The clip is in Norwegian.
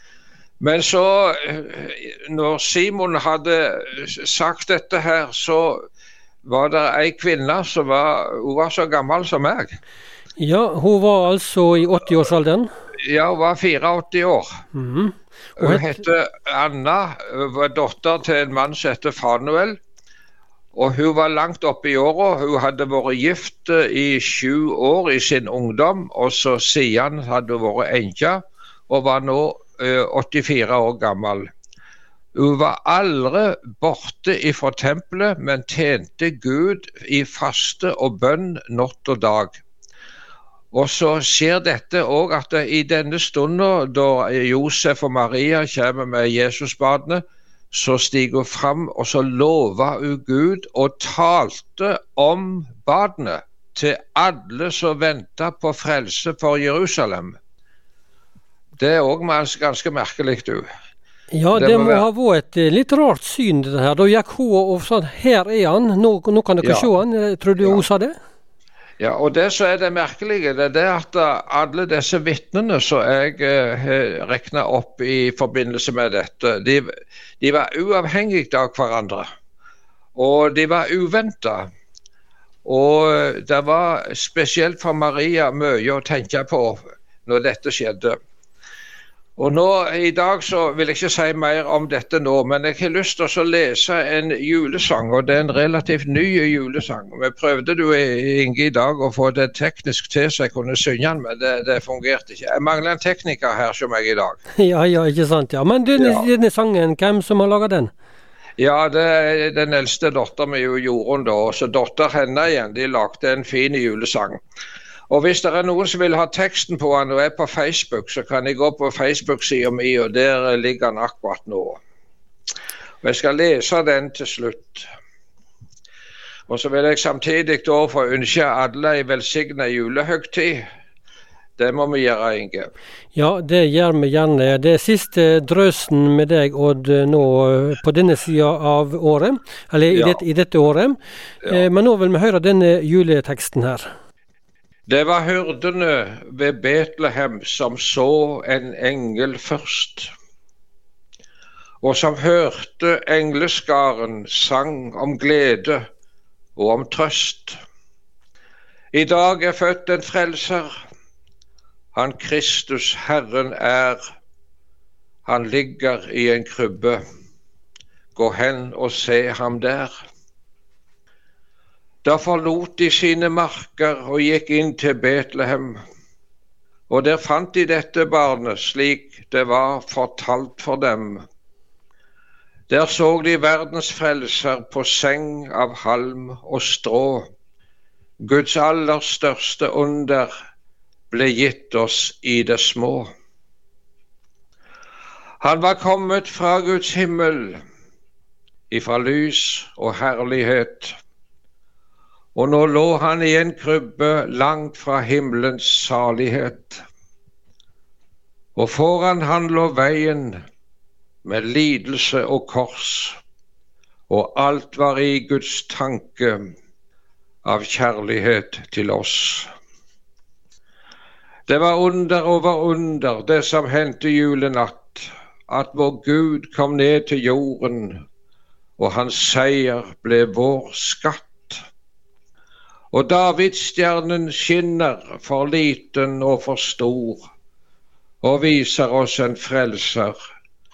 Men så, når Simon hadde sagt dette her, så var det ei kvinne som var, hun var så gammel som meg. Ja, hun var altså i 80-årsalderen? Ja, hun var 84 år. Mm -hmm. Hun heter Anna, var datter til en mann som heter Fanuel. Og hun var langt oppe i åra. Hun hadde vært gift eh, i sju år i sin ungdom, og så siden hadde hun vært enke, og var nå 84 eh, år gammel. Hun var aldri borte ifra tempelet, men tjente Gud i faste og bønn natt og dag. Og så skjer dette òg at i denne stunden da Josef og Maria kommer med Jesusbadene, så stiger hun fram og så lover hun Gud og talte om badene til alle som venta på frelse for Jerusalem. Det er òg ganske merkelig, du. Ja, det, det må, være... ha vært et litt rart syn, det her. Da gikk hun og sa her er han, nå, nå kan dere ja. se han. Tror du ja. hun sa det? Ja, og Det som er det merkelige, det er det at eh, alle disse vitnene som jeg eh, regna opp i forbindelse med dette, de, de var uavhengige av hverandre. Og de var uventa. Og det var spesielt for Maria mye å tenke på når dette skjedde. Og nå, I dag så vil jeg ikke si mer om dette nå, men jeg har lyst til å lese en julesang. og Det er en relativt ny julesang. Vi prøvde du Inge, i dag å få det teknisk til så jeg kunne synge den, men det, det fungerte ikke. Jeg mangler en tekniker her som jeg i dag. Ja, ja, ikke sant. ja. Men du, ja. denne sangen, hvem som har laga den? Ja, det er den eldste datteren min, Jorunn. da, så Datter henne igjen. De lagde en fin julesang. Og hvis det er noen som vil ha teksten på han og er på Facebook, så kan jeg gå på Facebook-sida mi, og der ligger han akkurat nå. Og Jeg skal lese den til slutt. Og så vil jeg samtidig da få ønske alle ei velsigna julehøgtid. Det må vi gjøre, Inge. Ja, det gjør vi gjerne. Det er siste drøsen med deg, Odd, nå på denne sida av året. Eller i, ja. dette, i dette, året. Ja. Eh, men nå vil vi høre denne juleteksten her. Det var hyrdene ved Betlehem som så en engel først, og som hørte engleskaren sang om glede og om trøst. I dag er født en frelser han Kristus Herren er, han ligger i en krybbe. Gå hen og se ham der. Da forlot de sine marker og gikk inn til Betlehem. Og der fant de dette barnet slik det var fortalt for dem. Der så de verdens frelser på seng av halm og strå. Guds aller største under ble gitt oss i det små. Han var kommet fra Guds himmel, ifra lys og herlighet. Og nå lå han i en krybbe langt fra himmelens salighet. Og foran han lå veien med lidelse og kors, og alt var i Guds tanke av kjærlighet til oss. Det var under over under, det som hendte julenatt, at vår Gud kom ned til jorden, og hans seier ble vår skatt. Og Davidsstjernen skinner for liten og for stor, og viser oss en frelser